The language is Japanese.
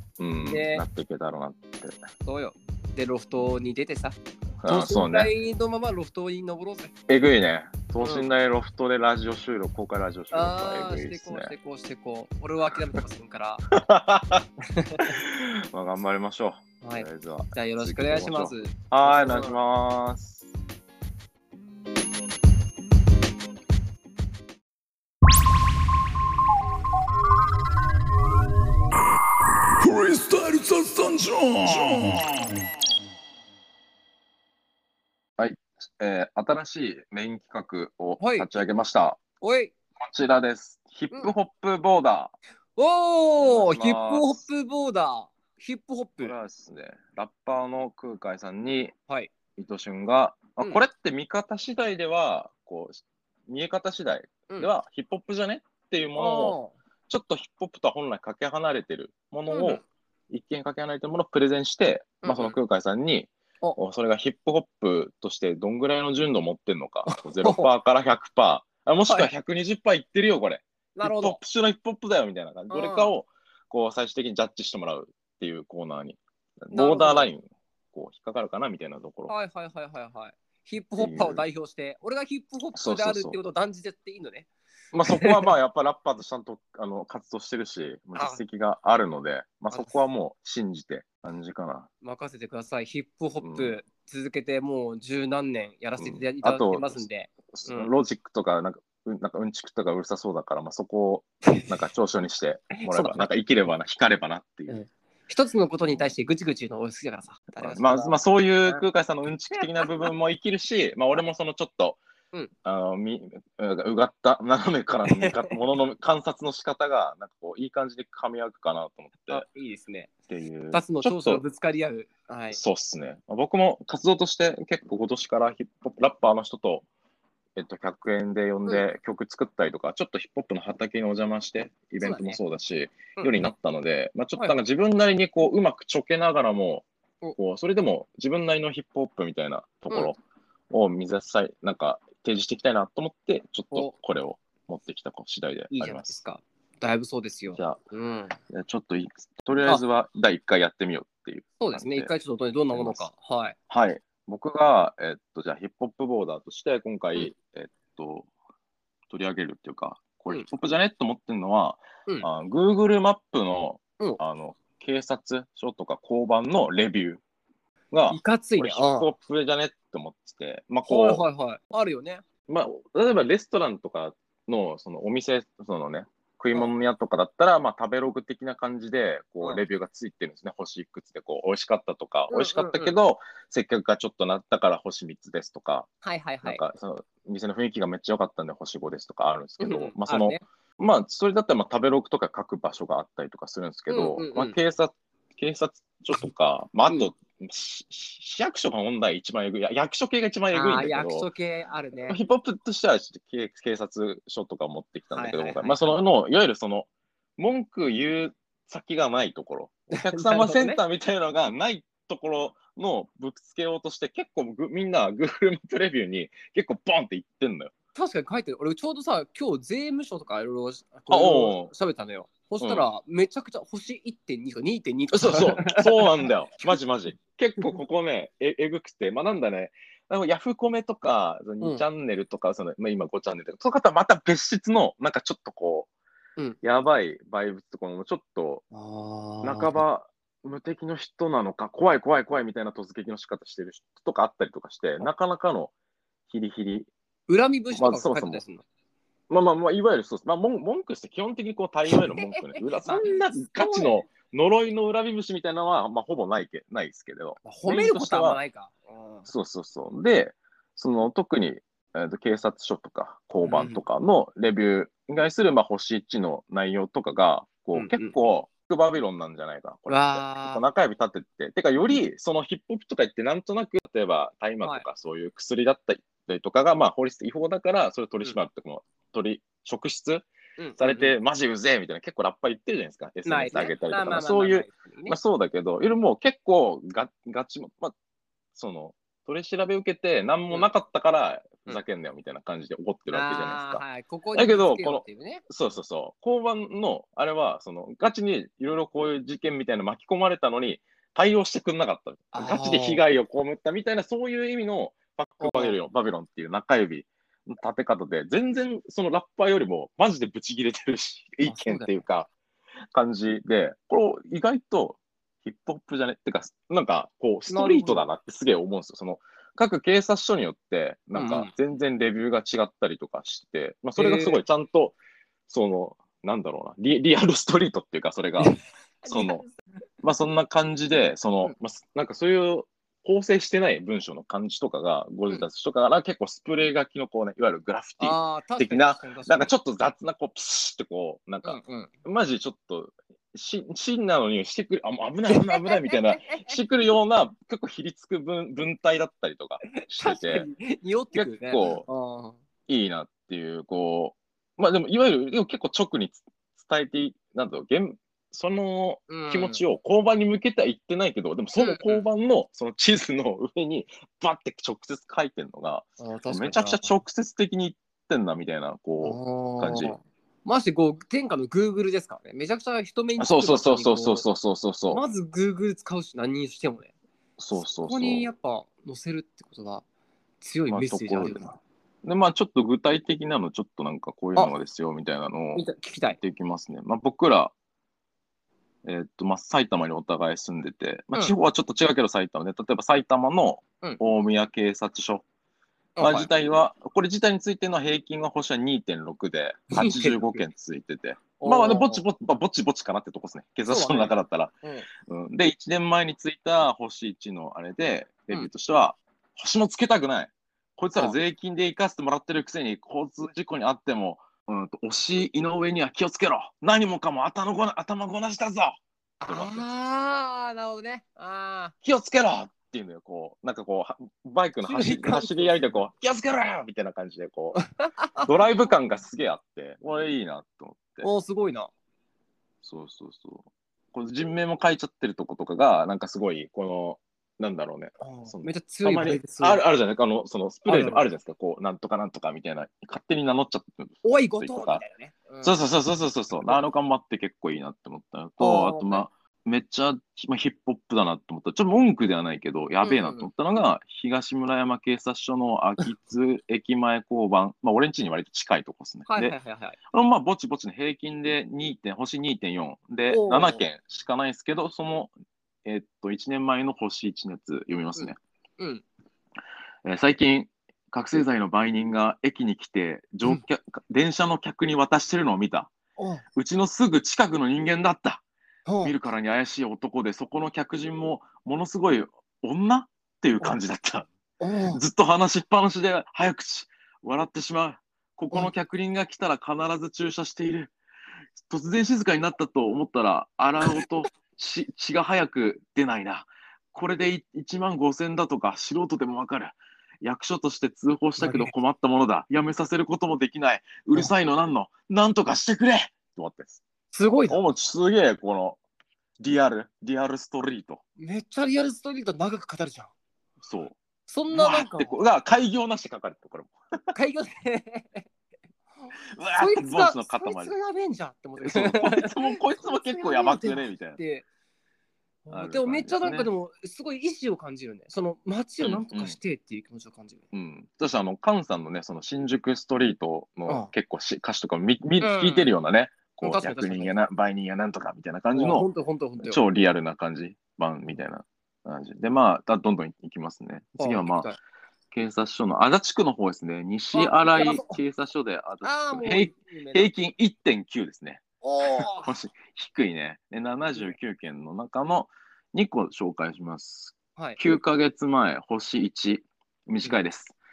うん、ねなっていけたらなって。そうよ。で、ロフトに出てさ、あ、等そう身ね。大のままロフトに登ろうぜ。えぐいね。等身大ロフトでラジオ収録、公開ラジオ収録あはあ、えぐしいでてすこう、ねし。てこう、してこう。俺は諦めてませんから。まあ頑張りましょう。はいとり。あえず は。じゃあ、よろしくお願いします。はい、お願いします。フリースタイル雑談ジョえー新しいメイン企画をはい立ち上げました。おいこちらです。ヒップホップボーダおおおヒ願いしップホまップボーダーヒップホッー。こプれはですね、ラッパーの空海さんにはい。伊藤俊が、ままあうんこれって見方次第では、こう、見え方次第ではヒップホップじゃねっていうものを、ちょっとヒップホップとは本来かけ離れてるものを、うん一見かけ離れてるものをプレゼンして、まあ、その空海さんに、おおそれがヒップホップとしてどんぐらいの純度を持ってん のか、0%から100%、あもしくは120%いってるよ、これ。なるほヒップホッど。プ中のヒップホップだよ、みたいな感じ。どれかを、こう、最終的にジャッジしてもらうっていうコーナーに、なるボほどーダーライン、こう、引っかかるかな、みたいなところ。はいはいはいはいはい。ヒップホッパーを代表して、俺がヒップホップであるってことを断じてっていいのね。まあ、そこはまあ、やっぱラッパーとちゃんと、あの、活動してるし、もう実績があるので、まあ、そこはもう信じて、感じかな。任せてください。ヒップホッうプ続けてもう十何年やらせていただいてますんで。そうんロジックとか、なんか、うんなんかうんちくとかうるさそうだから、まあ、そこをなんか長所 にしてもらえそうだば、ねなんか生きればな、光ればなっていうう。ん一つのことに対してぐちぐち言うの俺好きだからさ。まあ、まあ、そういう空海さんのうんちく的な部分も生き るし、まあ、俺もそのちょっと、うんあのみなんかうがった斜めから の見方ものの観察の仕方が、なんかこう、いい感じで噛み合うかなと思っあて、いいですね。っていう。二つのちょ長っ所がと、ぶつかり合う。はい。そうっすね。まあ僕も活動として結構今年からヒップホップラッパーの人と、えっと、100円で呼んで曲作ったりとか、ちょっとヒップホップの畑にお邪魔して、イベントもそうだし、うんようになったので、まあ、ちょっとなはんか自分なりにこう、うまくちょけながらも、おこうそれでも自分なりのヒップホップみたいなところを見指したい、なんか提示していきたいなと思って、ちょっおとこれを持ってきた次第であいいじりゃないまですす。か。だいぶそうですよじ。ゃあうん。いや、ちょっといとりあえずは第1回やってみようっていう。そうですね。一回ちょっとどんなものか。はい。はい。僕が、えっと、じゃあヒップホップボーダーとして、今回、うんえっと、取り上げるっていうか、これうんヒップホップじゃねと思ってるのは、うんあ Google マップの、うんあの、警察署とか交番のレビューが、いかついこれね。ヒップあホップじゃねって思ってて、まあ、あはいこはいはい。あるよね。う、まあ、例えばレストランとかの、そのお店、そのね、食い物屋とかだったら、まあ、食べログ的な感じで、うこんう、レビューがついてるんですね。星いくつで、こう、美味しかったとうか、んうんうん美味しかったけど、接客がちょっとなったから星3つですとか、はいはいはなんい。かその店の雰囲気がめっちゃ良かったんで星5ですとかあるんですけど、うんまあそのるねまあそれだったらまあ食べログとか書く場所があったりとかするんですけど、うんうんうんまあ警察警察署とか、まああうと、し市役所が問題一番えぐい、や役所系が一番えぐいあんだーけ役ど所。系あるねまあ。ヒップホップとしてはちょっと警警察署とか持ってきたんだけど、はいはいはい今回まあそののいわゆるその文句言う先がないとこ ろ、お客様センターみたいなのがないところのぶつけようとして、結構ぐみんな Google マップレビューに結構ボンって言ってんのよ。確かに書いてる。俺ちょうどさ、今日税務署とかいろいあろおう喋ったのよ。そしたら、めちゃくちゃ星1.2とか2.2とか。 そうそう、そうなんだよ。マジマジ。結構ここね、ええぐくて、まあなんだね、あのヤフコメとか、そのうん2チャンネルとか、そのまあ、今5チャンネルとか、その方はまた別室の、なんかちょっとこう、うんやばいバイブとかも、ちょっとあー半ば無敵の人なのか、怖い怖い怖いみたいな突撃の仕方してる人とかあったりとかして、なかなかのヒリヒリ。恨み節とかも書いてたりするの。まあまあまあ、いわゆるそうです。まあ文文句して基本的にこう対応への文句 ね。裏そんなガチの呪いの恨み節みたいなのは、まあほぼないけないですけれど。まあ褒めることはあんまないか。そうそうそう。で、その特に、えーと警察署とか交番とかのレビューに対する、まあ、星1の内容とかがこう、うんうん結構バビロンなんじゃないかなこれってわー中指立てててかよりそのヒップホップとか言ってなんとなく例えば大麻とかそういう薬だったりとかが、まあ、法律違法だからそれを取り締まるとかも、取り職質うんされて、、マジうぜえみたいな結構ラッパー言ってるじゃないですかない SNS ね上げたりまあとまあまあまあかそういうねまあ、そうだけど、いるもう結構がガチも、まあ、その、取り調べ受けて何もなかったから、うんふざけんなよみたいな感じで怒ってるわけじゃないですあか。ーはい、ここにだけどつようっていうねそうそうそう。交番の、あれは、その、ガチにいろいろこういう事件みたいなの巻き込まれたのに、対応してくんなかっあた。ーガチで被害を被ったみたいな、そういう意味のバックバビロンバビロンっていう中指の立て方で、全然そのラッパーよりもマジでブチ切れてるし、あ意見っていうか、感じで、これ意外とヒップホップじゃねってか、なんかこう、ストリートだなってすげえ思うんですよ。その各警察署によって、なんうかん全然レビューが違ったりとかして、まあ、それがすごいちゃんと、その、なんだろうなリ、リアルストリートっていうか、それが、その、まあそんな感じで、その、まあ、すなんかそういう構成してない文章の感じとかが、ゴリラスとかが結構スプレー書きのこうね、いわゆるグラフィティ。あー的な、確かに確かに確なんかかちょっと雑な、こう、ピシッってこう、なんにか、マジちょっとし、真なのにしてくる、あ、もう危ない、危ない、危ないみたい な、してくるような、結構ひりつく文文体だったりとかして確かて、に匂ってくるね結構構いいなっていう、こう、まあでも、いわゆる、でも結構直につ伝えてい、なんだろう、現その気持ちをを交番に向けては言ってないけど、でもその交番のその地図の上にバッて直接書いてんのが、めちゃくちゃ直接的に言ってんなみたいな、こ感じましてこう天下のグーグルですからねめちゃくちゃ人目う。にあつくそうそうそうそうそううそうそうそうそう。まずグーグル使うし何にしてもねそうそうそう。ここにやっぱ載せるってことは強いメッセージあるよな、まあとで、まあちょっと具体的なの、ちょっとなんかこういうのがですよみたいなのを見言た聞きたいっ、ていきますね。まあ僕ら、えーっと、まあ埼玉にお互い住んでて、まあうん地方はちょっと違うけど埼玉で、例えば埼玉のうん大宮警察署まあ、自体は、これ自体についての平均は保証は2.6で、85件続いてて、まあまあ、ぼちぼぼち、まあ、ぼちぼちかなってとこですね。警察署の中だったら。うんうん、で、1年前についた星1のあれで、レビューとしては、星もつけたくない。こいつら税金で生かしてもらってるくせに、交通事故にあっても、うんと、推し井上には気をつけろ。何もかも頭ごな頭ごなしだぞ。ああなるほどねあ気をつけろっていうのよ、こう、なんかこうは、バイクの走注り意喚起走り合いでこう、気をつけろよみたいな感じで、こう、ドライブ感がすげえあって、これいいなと思ってあ。おーすごいなそうそうそう。これ人名も書いちゃってるとことかが、なんかすごい、この、なんだろうね。そのめっちゃ強あいまバイりブするあるあるじゃないか、あの、そのスプレーでもああるるじゃないですか、こう、なんとかなんとかみたいな、勝手に名乗っちゃってる。おい後藤みたいなね、うんそうそうそうそうそうそうそう、あの看板って結構いいなって思ったのと、ああーとまあ、めっちゃ、まあ、ヒップホップだなって思った、ちょっと文句ではないけど、やべえなと思ったのが、東村山警察署の秋津駅前交番、まあ、俺んちに割と近いとこですね。はいはいで、はいはいあのまあ、ぼちぼちの平均で2点、星2.4で、おー7件しかないんですけど、その、えっと、1年前の星1のやつ読みますね。うんえー最近覚醒剤の売人が駅に来て乗客、電車の客に渡してるのを見たおううちのすぐ近くの人間だったおう見るからに怪しい男でそこの客人もものすごい女っていう感じだったおうずっと話しっぱなしで早口笑ってしまうここの客人が来たら必ず駐車している突然静かになったと思ったら洗う音し 血が早く出ないなこれで1万5000だとか素人でもわかる役所として通報したけど悪い困ったものだやめさせることもできないうるさいのなんのなんとかしてくれと思ってますすごいなおもすげえこのリアルリアルストリートめっちゃリアルストリート長く語るじゃんそうそんうなわなーんかってこうが開業なしって書かれてるこれも開業でうわーっそていつボがそスいのつ塊がやべえんじゃんって思 ってそうこいつもこいつも結構やばくねみたいな。であるでもめっちゃなんか感じですねでもすごい意志を感じるねその街をなんとかしてっていう気持ちを感じるね、うん、そしてあのカンさんのねその新宿ストリートああの結構し歌詞とかみみうん聞いてるようなね、うんこう確かに役人やな売人やなんとかみたいな感じの本当本当本当超リアルな感じ版みたいな感じでまあだどんどんいきますね次はまあ警察署の足立区の方ですね西新井警察署であ足あもう立区平平均1.9ですね おおもし低いねで79件の中の2個紹介しますはい9ヶ月前、星1、短いです。